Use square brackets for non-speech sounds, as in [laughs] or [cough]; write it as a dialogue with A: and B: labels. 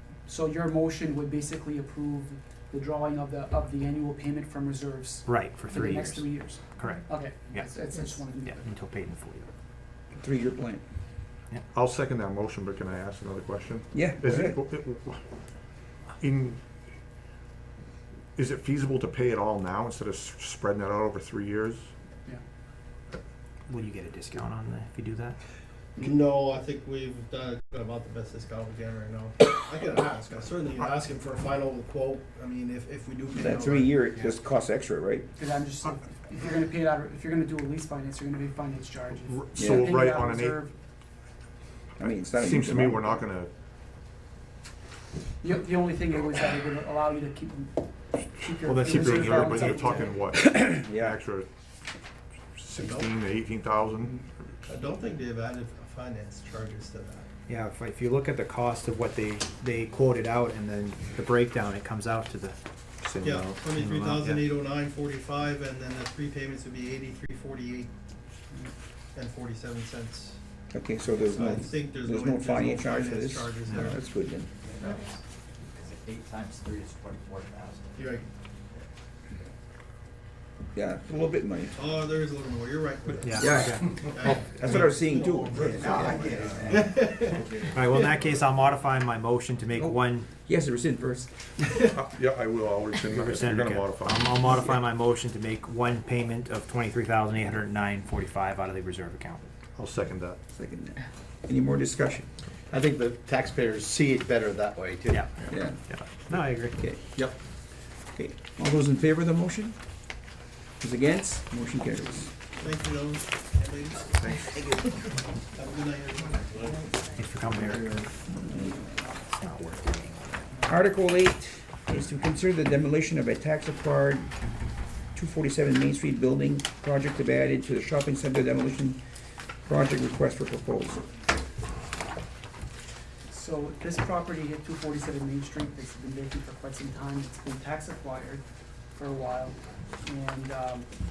A: So your motion would basically approve the drawing of the, of the annual payment from reserves
B: Right, for
A: for the
B: three
A: next
B: years.
A: three years?
B: Correct,
A: Okay,
B: Yeah.
A: that's, that's, I just wanted to.
B: yeah, until paid in full.
C: Three-year plan.
D: I'll second that motion, but can I ask another question?
C: Yeah.
D: Is it,
C: okay.
D: in, is it feasible to pay it all now instead of s- spreading that out over three years?
B: Will you get a discount on that if you do that?
E: No, I think we've done about the best discount we can right now. I can ask, I certainly can ask him for a final quote, I mean, if, if we do. pay
C: That
E: it
C: three-year, it just costs extra, right?
A: Cause I'm just, if you're gonna pay it out, of- if you're gonna do a lease finance, you're gonna be finance charges.
D: R-
C: Yeah.
D: So
A: Paying it
D: right
A: out of
D: on an
A: reserve,
D: eight,
C: I mean, it's not. a
D: seems
C: huge
D: to me
C: amount.
D: we're not gonna,
A: The, the only thing it was that it would allow you to keep, keep your.
B: Well, that's
A: your
B: keep your
A: reserve
D: but
A: balance
D: you're
A: up.
D: talking what,
C: Yeah,
D: extra sixteen to eighteen thousand?
E: I don't think they've added finance charges to that.
B: Yeah, if, if you look at the cost of what they, they quoted out and then the breakdown, it comes out to the. same
E: Yeah,
B: amount.
E: twenty-three thousand
B: Yeah.
E: eight oh nine forty-five, and then the three payments would be eighty-three forty-eight and forty-seven cents.
C: okay, so there's
E: So I
C: no,
E: think there's
C: there's
E: no-
C: no
E: there's no
C: finance charge for
E: finance
C: this?
E: charges
C: No,
E: there.
C: That's good then.
F: Because eight times three is twenty-four thousand.
E: You're right,
C: Yeah, a little bit of money.
E: oh, there is a little more, you're right.
B: Yeah, okay.
E: Okay.
C: That's what I was seeing too.
B: All right, well, in that case, I'll modify my motion to make
C: Oh.
B: one
C: Yes, it was in first.
D: [laughs] Yeah, I will, I'll rescind that, if you're
B: percent.
D: gonna modify.
B: I'll I'll modify my motion to make one payment of twenty-three thousand eight hundred nine forty-five out of the reserve account.
D: I'll second that.
C: Second that. Any more discussion?
G: I think the taxpayers see it better that way, too.
B: Yeah,
C: Yeah,
B: yeah. No, I agree.
C: okay.
G: Yep.
C: Okay, all those in favor of the motion? Those against? Motion carries.
E: Thank you, gentlemen and ladies. Have a good night, everyone.
B: Thanks for coming here. It's not worth it.
C: Article eight is to consider the demolition of a tax acquired two forty-seven Main Street building project to be added to the shopping center demolition project request for proposal.
A: So this property at two forty-seven Main Street, that's been vacant for quite some time, it's been tax acquired for a while. And, um,